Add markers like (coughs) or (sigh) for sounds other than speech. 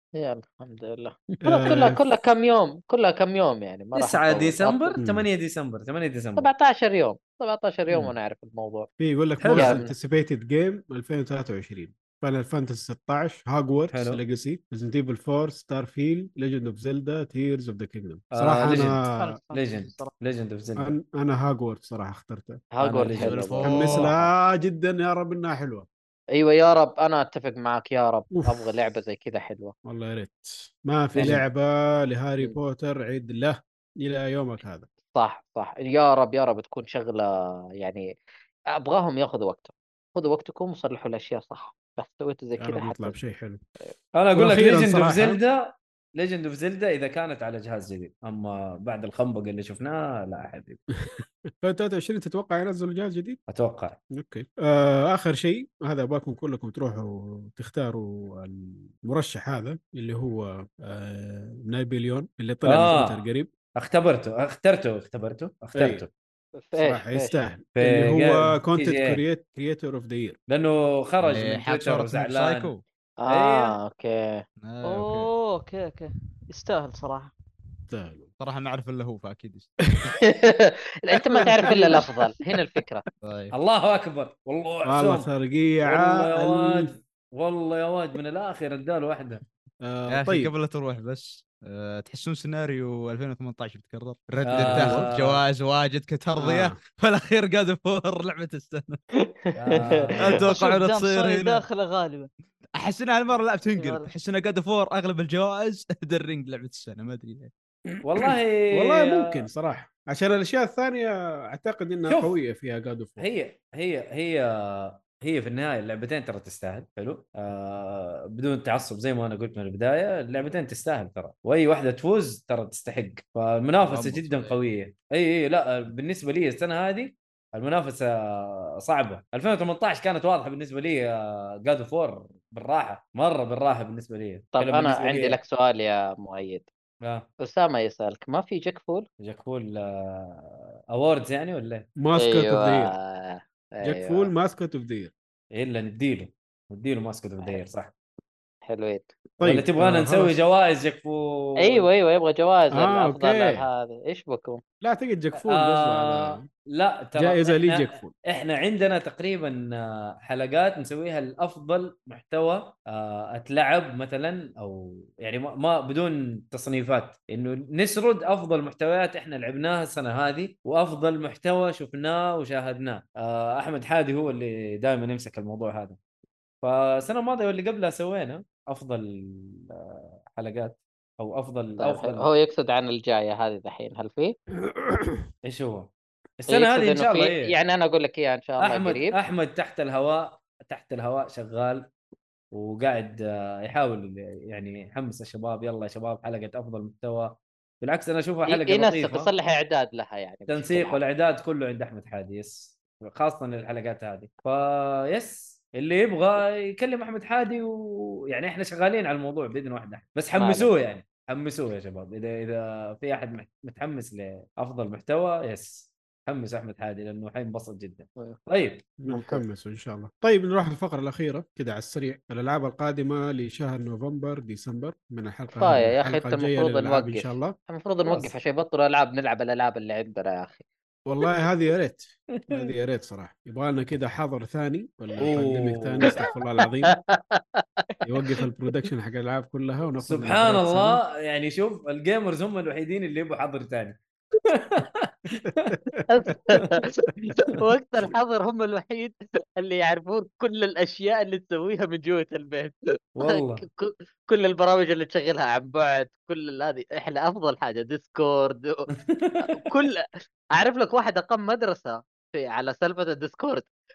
يلا الحمد لله (laughs) آه، كلها كلها كم يوم كلها كم يوم يعني ما راح 9 أطول. ديسمبر مم. 8 ديسمبر 8 ديسمبر 17 يوم 17 يوم مم. ونعرف الموضوع في يقول لك. انتسيبيتد جيم 2023 فاينل فانتسي 16 هاجورتس. ليجاسي ريزنت ايفل 4 ستار فيلد ليجند اوف زيلدا تيرز اوف ذا كينجدوم آه، صراحة. أنا ليجند ليجند اوف زلدا أنا- أنا هاجورت صراحة اخترته. فوق. متحمس لها جدا يا رب إنها حلوة أيوه يا رب. أنا أتفق معك يا رب. أوف. أبغى لعبة زي كذا حلوة. والله يا ريت. ما في Legend. لعبة لهاري. بوتر عيد له إلى يومك هذا. صح صح. يا رب يا رب تكون شغلة يعني أبغاهم ياخذوا وقتهم. خذوا وقتكم وصلحوا الأشياء صح. بس سويتوا زي كذا حتى بشيء حلو. أنا أقول لك ليجند اوف زلدا ليجند اوف زلدا إذا كانت على جهاز جديد. أما بعد الخنبق اللي شفناه لا حبيبي. (laughs) 2023 تتوقع ينزلوا جهاز جديد؟ أتوقع. أوكي. آه آخر شيء هذا ابغاكم كلكم تروحوا تختاروا المرشح هذا اللي هو آه نايبليون اللي طلع آه. من قريب. اختبرته. اخترته اختبرته اخترته. في إيش صراحة؟ يستاهل. في اللي هو كونتنت. كريتور اوف ذا يير لأنه خرج اللي من تويتر وزعلان. سايكو آه أوكي. آه، أوكي. أوه أوكي أوكي. يستاهل صراحة. يستاهلوا صراحة ما أعرف إلا هو فأكيد (laughs) أنت ما تعرف إلا الأفضل. هنا الفكرة. (laughs) طيب. الله أكبر. والله والله عصام والله يا واد. والله يا واد من الآخر اداله واحدة. آه، يا أخي طيب. قبل لا تروح بس أه تحسون سيناريو 2018 بتكرر رد آه. تاخذ جوائز واجد كترضية. آه. (laughs) في الاخير فور لعبة السنة. آه. إنها دام تصير هنا. داخله غالبا. أحس انها هالمرة لا بتنقلب والله. أحس انها قاعد فور أغلب الجوائز (laughs) درينج لعبة السنة ما أدري ليه. والله (laughs) والله ممكن صراحة. عشان الأشياء الثانية أعتقد إنها شوف. قوية فيها جاد اوف هي هي هي هي في النهاية اللعبتين ترى تستاهل. حلو. آه بدون تعصب زي ما أنا قلت من البداية اللعبتين تستاهل ترى. وأي واحدة تفوز ترى تستحق. فالمنافسة جدا صحيح. قوية. إي إي لا بالنسبة لي السنة هذه المنافسة صعبة. 2018 كانت واضحة بالنسبة لي جاد فور بالراحة مرة بالراحة بالنسبة لي. طيب أنا بالنسبة لي- عندي لك سؤال يا مؤيد. آه. أسامة يسألك ما في جاك فول؟ جاك فول آه اووردز يعني ولا إيه؟ ماسكت اوف أيوه جاك أيوة. فول ماسكت اوف ذا إلا نديله نديله ماسكت اوف داير صح. حلوين. طيب ولا تبغانا آه، نسوي. جوائز جاك فول أيوه أيوه يبغى جوائز آه، الافضل أوكي. هذا؟ إيش بكم؟ لا اعتقد جاك فول قصده آه لا ترى جائزة لي إحنا- جاك فول إحنا عندنا تقريبا آه، حلقات نسويها لأفضل محتوى آه، أتلعب مثلا أو يعني ما, ما بدون تصنيفات. إنه نسرد أفضل محتويات إحنا لعبناها السنة هذه وأفضل محتوى شفناه وشاهدناه. آه، أحمد حادي هو اللي دائما يمسك الموضوع هذا. فالسنة الماضية واللي قبلها سوينا. أفضل آه، حلقات أو أفضل طيب أفضل هو يقصد عن الجاية هذه دحين هل في؟ (coughs) إيش هو؟ السنة هذه إن شاء الله إيه. يعني أنا أقول لك إياها إن شاء الله أحمد قريب أحمد تحت الهواء تحت الهواء شغال وقاعد آه، يحاول يعني يحمس الشباب يلا يا شباب حلقة أفضل محتوى بالعكس أنا أشوفها حلقة ينسق لطيفة يصلح إعداد لها يعني تنسيق. والإعداد كله عند أحمد حادي يس خاصة الحلقات هذه فيس اللي يبغى يكلم أحمد حادي ويعني إحنا شغالين على الموضوع بإذن واحد أحد. بس حمسوه. يعني حمسوه يا شباب. إذا إذا في أحد متحمس لأفضل محتوى يس. حمس أحمد حادي لأنه حينبسط جدا. طيب. متحمس إن شاء الله. طيب نروح للفقره الأخيرة كده على السريع. الألعاب القادمة لشهر نوفمبر ديسمبر من الحلقة هذه يا أنت الجاية المفروض للألعاب إن نوقف. شاء الله. المفروض. نوقف عشان يبطلوا ألعاب نلعب الألعاب اللي عندنا يا أخي. والله هذه يا ريت. هذه يا (laughs) ريت صراحة. يبغى لنا كده حظر ثاني ولا. بانديميك ثاني؟ استغفر الله العظيم. (laughs) يوقف البرودكشن حق الألعاب كلها وناخذ سبحان بريك سنة. الله يعني شوف الجيمرز هم الوحيدين اللي يبغوا حظر ثاني. (laughs) (laughs) وقت الحظر هم الوحيد اللي يعرفون كل الأشياء اللي تسويها من جوة البيت. والله. (laughs) كل البرامج اللي تشغلها عن بعد كل هذه إحنا أفضل حاجة ديسكورد كل (laughs) أعرف لك واحد أقام مدرسة في على سالفة الديسكورد